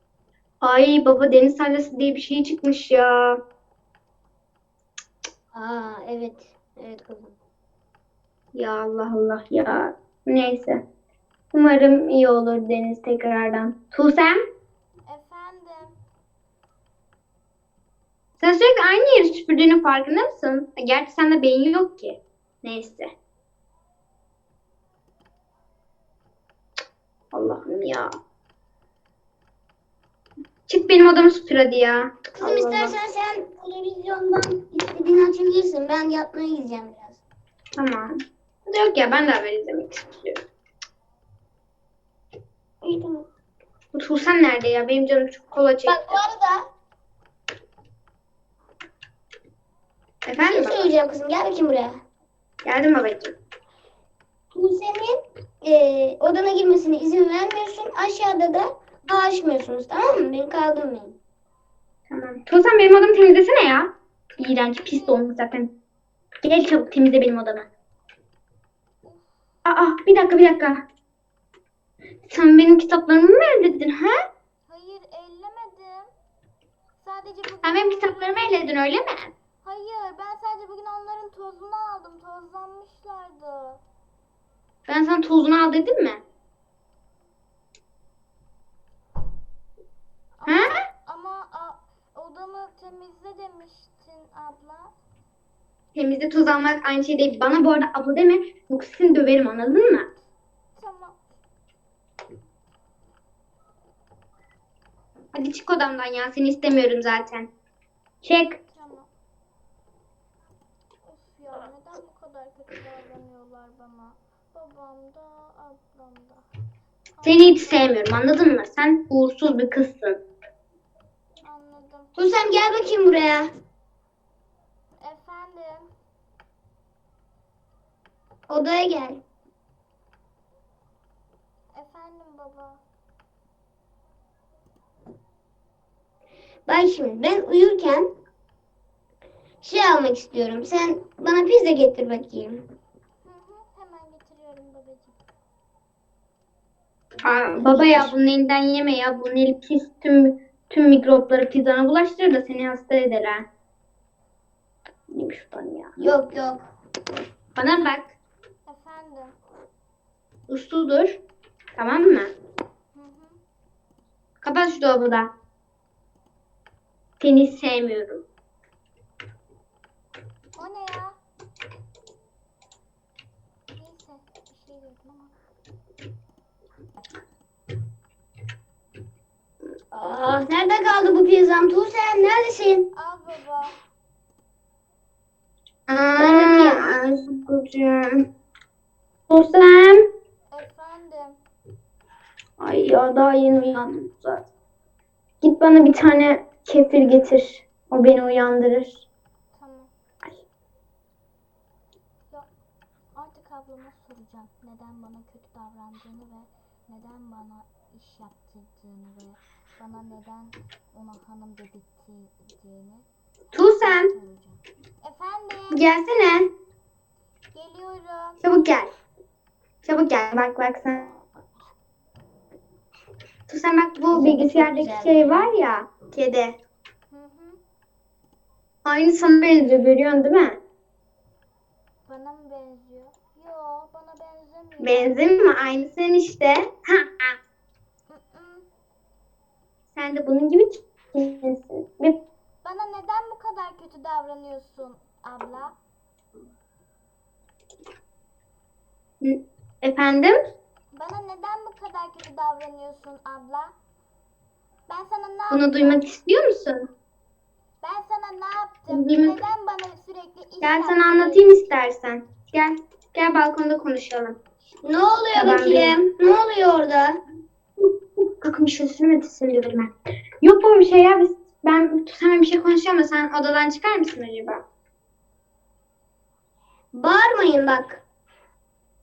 Ay baba deniz salyası diye bir şey çıkmış ya. Aa evet. Evet kızım. Ya Allah Allah ya. Neyse. Umarım iyi olur deniz tekrardan. Tuğsem Efendim. sen sürekli aynı yeri süpürdüğünün farkında mısın? Gerçi sende beyin yok ki. Neyse. Allah'ım ya. Çık benim odamı süpür hadi ya. Kızım Allah istersen sen televizyondan istediğini açabilirsin. Ben yatmaya gideceğim biraz. Tamam. Yok ya ben de haber izlemek istiyorum. İyi tamam. Bu Tuğsem nerede ya? Benim canım çok kola çekti. Bak bu arada bir Efendim şey söyleyeceğim kızım. Gel bakayım buraya. Geldim babacığım. Tuğsem'in e, odana girmesine izin vermiyorsun. Aşağıda da bağışmıyorsunuz tamam mı? Beni kaldırmayın. Tamam. Tuğsem benim odamı temizlesene ya. İğrenç, pis olmuş zaten. Gel çabuk temizle benim odamı. Aa, bir dakika, bir dakika. Sen benim kitaplarımı mı elledin ha? Hayır ellemedim. Sadece bugün... Sen benim kitaplarımı elledin öyle mi? Hayır ben sadece bugün onların tozunu aldım. Tozlanmışlardı. Ben sana tozunu al dedim mi? Ama a, odamı temizle demiştin abla. Temizle toz almak aynı şey değil. Bana bu arada abla deme. Yoksa seni döverim anladın mı? Tamam. Hadi çık odamdan ya. Seni istemiyorum zaten. Çık. Tamam. Of ya neden bu kadar kötü davranıyorlar bana? Babam da ablam da. Seni hiç sevmiyorum anladın mı? Sen uğursuz bir kızsın. Tuğsem gel bakayım buraya. Efendim. Odaya gel. Efendim baba. Bak şimdi ben uyurken şey almak istiyorum. Sen bana pizza getir bakayım. Hı hı, hemen getiriyorum babacığım. Aa, baba ya bunun elinden yeme ya. Bunun eli pis tüm tüm mikropları pizzana bulaştırır da seni hasta eder ha. Neymiş şuradan ya. Yok yok. Bana bak. Efendim. Uslu dur. Tamam mı? Hı hı. Kapat şu dolabı da. Seni sevmiyorum. O ne ya? Neyse bir şey dedim ama. Aa, nerede kaldı bu pizzam? Tuğsem neredesin? Al baba. Aa, sıkıcı. Tosem. Efendim. Ay ya daha yeni uyandım zaten. Git bana bir tane kefir getir. O beni uyandırır. Tamam. Ay. Ya artık ablama soracağım. Neden bana kötü davrandığını ve neden bana iş yaptırdığını ve bana neden ona hanım dedirttiğini Tuğsem. Efendim. gelsene. Geliyorum. Çabuk gel. Çabuk gel. Bak bak sen. Tuğsem bak bu bilgisayardaki şey var ya. Kedi. Hı hı. Aynı sana benziyor görüyorsun değil mi? Bana mı benziyor? Yo bana benzemiyor. Benzemiyor mu? Aynı sen işte. Ha, ha. Sen de bunun gibi çirkinsin. Bir Bana neden bu kadar kötü davranıyorsun abla? Efendim? Bana neden bu kadar kötü davranıyorsun abla? Ben sana ne yaptım? Bunu duymak istiyor musun? Ben sana ne yaptım? Duymak- Neden bana sürekli iş Gel sana anlatayım istersen. Gel. Gel balkonda konuşalım. Ne oluyor Tamam, bakayım? Ne oluyor orada? Söylemedi seni döverim ben. Yok bu bir şey ya. Biz, ben sana bir şey konuşacağım da sen odadan çıkar mısın acaba? Bağırmayın bak.